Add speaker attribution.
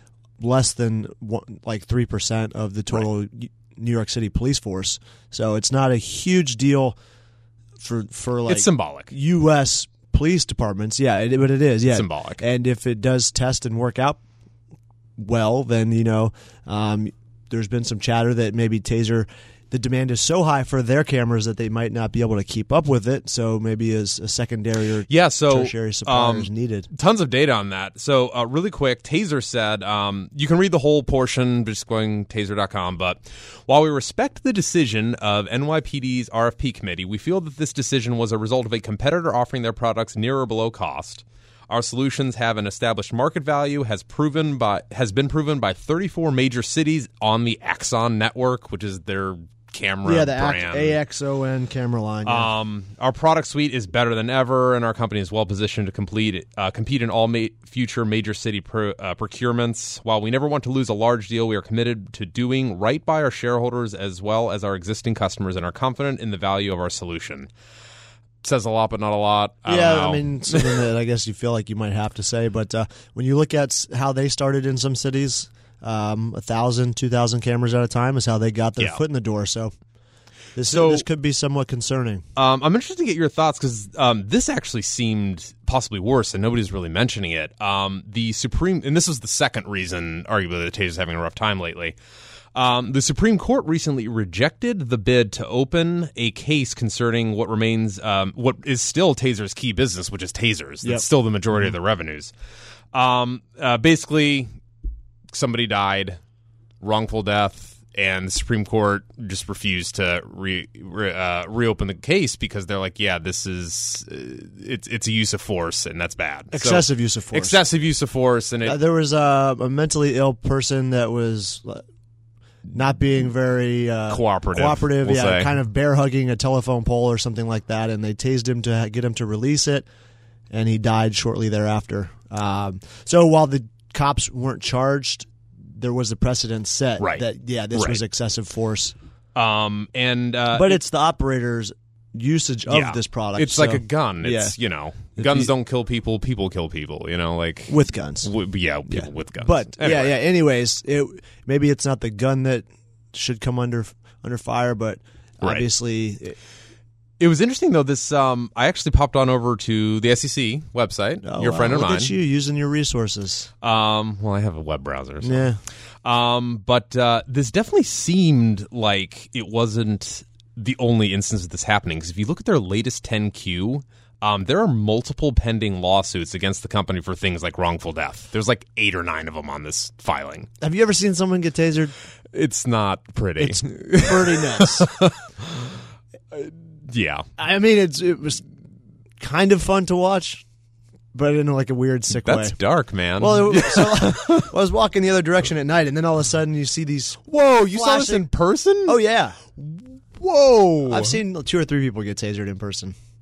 Speaker 1: less than one, like three percent of the total y New York City police force, so it's not a huge deal for for like
Speaker 2: it's symbolic.
Speaker 1: U.S. police departments. Yeah, it, but it is. Yeah,
Speaker 2: Symbolic.
Speaker 1: And if it does test and work out well, then you know, um, there's been some chatter that maybe Taser. The demand is so high for their cameras that they might not be able to keep up with it. So maybe as a secondary or
Speaker 2: Yeah, so
Speaker 1: tertiary supplier
Speaker 2: um,
Speaker 1: is needed.
Speaker 2: tons of data on that. So, uh, really quick, Taser said um, you can read the whole portion by just going taser.com. But while we respect the decision of NYPD's RFP committee, we feel that this decision was a result of a competitor offering their products near or below cost. Our solutions have an established market value, has proven by has been proven by 34 major cities on the Axon network, which is their camera
Speaker 1: Yeah, the
Speaker 2: brand.
Speaker 1: AXON camera line.
Speaker 2: Um, our product suite is better than ever, and our company is well positioned to complete uh, compete in all ma- future major city pro- uh, procurements. While we never want to lose a large deal, we are committed to doing right by our shareholders as well as our existing customers, and are confident in the value of our solution. Says a lot, but not a lot. I don't
Speaker 1: yeah,
Speaker 2: know.
Speaker 1: I mean, something that I guess you feel like you might have to say, but uh, when you look at s- how they started in some cities, um, a thousand, two thousand cameras at a time is how they got their
Speaker 2: Yeah.
Speaker 1: foot in the door. So this
Speaker 2: So-
Speaker 1: this could be somewhat concerning.
Speaker 2: Um, I'm interested to get your thoughts because um, this actually seemed possibly worse, and nobody's really mentioning it. Um, the Supreme, and this was the second reason, arguably, that Taser's having a rough time lately. Um, the Supreme Court recently rejected the bid to open a case concerning what remains, um, what is still Taser's key business, which is Tasers. That's
Speaker 1: Yep. Mm-hmm.
Speaker 2: still the majority of the revenues. Um, uh, basically, somebody died, wrongful death, and the Supreme Court just refused to re, re, uh, reopen the case because they're like, yeah, this is uh, it's it's a use of force and that's bad. So-
Speaker 1: Excessive use of force.
Speaker 2: excessive use of force, and it,
Speaker 1: Uh, there was uh, a mentally ill person that was uh, not being very uh,
Speaker 2: Cooperative,
Speaker 1: cooperative,
Speaker 2: we'll
Speaker 1: yeah,
Speaker 2: say.
Speaker 1: kind of bear hugging a telephone pole or something like that, and they tased him to ha- get him to release it, and he died shortly thereafter. Um, so while the cops weren't charged, there was a precedent set
Speaker 2: Right.
Speaker 1: that yeah, this
Speaker 2: Right.
Speaker 1: was excessive force,
Speaker 2: um, and uh,
Speaker 1: but it's the operator's usage of
Speaker 2: yeah.
Speaker 1: this product.
Speaker 2: It's like
Speaker 1: so-
Speaker 2: a gun. It's you know, guns don't kill people. People kill people. You know, like
Speaker 1: with guns.
Speaker 2: w- yeah, people with guns.
Speaker 1: But
Speaker 2: Anyway.
Speaker 1: yeah, yeah. Anyways, it maybe it's not the gun that should come under under fire, but
Speaker 2: Right.
Speaker 1: obviously, it-
Speaker 2: It was interesting though. This um, I actually popped on over to the SEC website.
Speaker 1: oh,
Speaker 2: your
Speaker 1: wow,
Speaker 2: friend and
Speaker 1: look
Speaker 2: mine.
Speaker 1: at you using your resources.
Speaker 2: Um, well, I have a web browser. so-
Speaker 1: Yeah,
Speaker 2: Um, but uh, this definitely seemed like it wasn't the only instance of this happening. Because if you look at their latest 10Q, um, there are multiple pending lawsuits against the company for things like wrongful death. There's like eight or nine of them on this filing.
Speaker 1: have you ever seen someone get tasered?
Speaker 2: It's not pretty.
Speaker 1: It's pretty nuts.
Speaker 2: yeah.
Speaker 1: I mean, it's it was kind of fun to watch, but in like a weird sick
Speaker 2: That's
Speaker 1: way.
Speaker 2: dark, man.
Speaker 1: Well, it, so, I was walking the other direction at night, and then all of a sudden you see these.
Speaker 2: whoa, you saw this
Speaker 1: flashing-
Speaker 2: in person?
Speaker 1: Oh yeah,
Speaker 2: whoa.
Speaker 1: I've seen two or three people get tasered in person.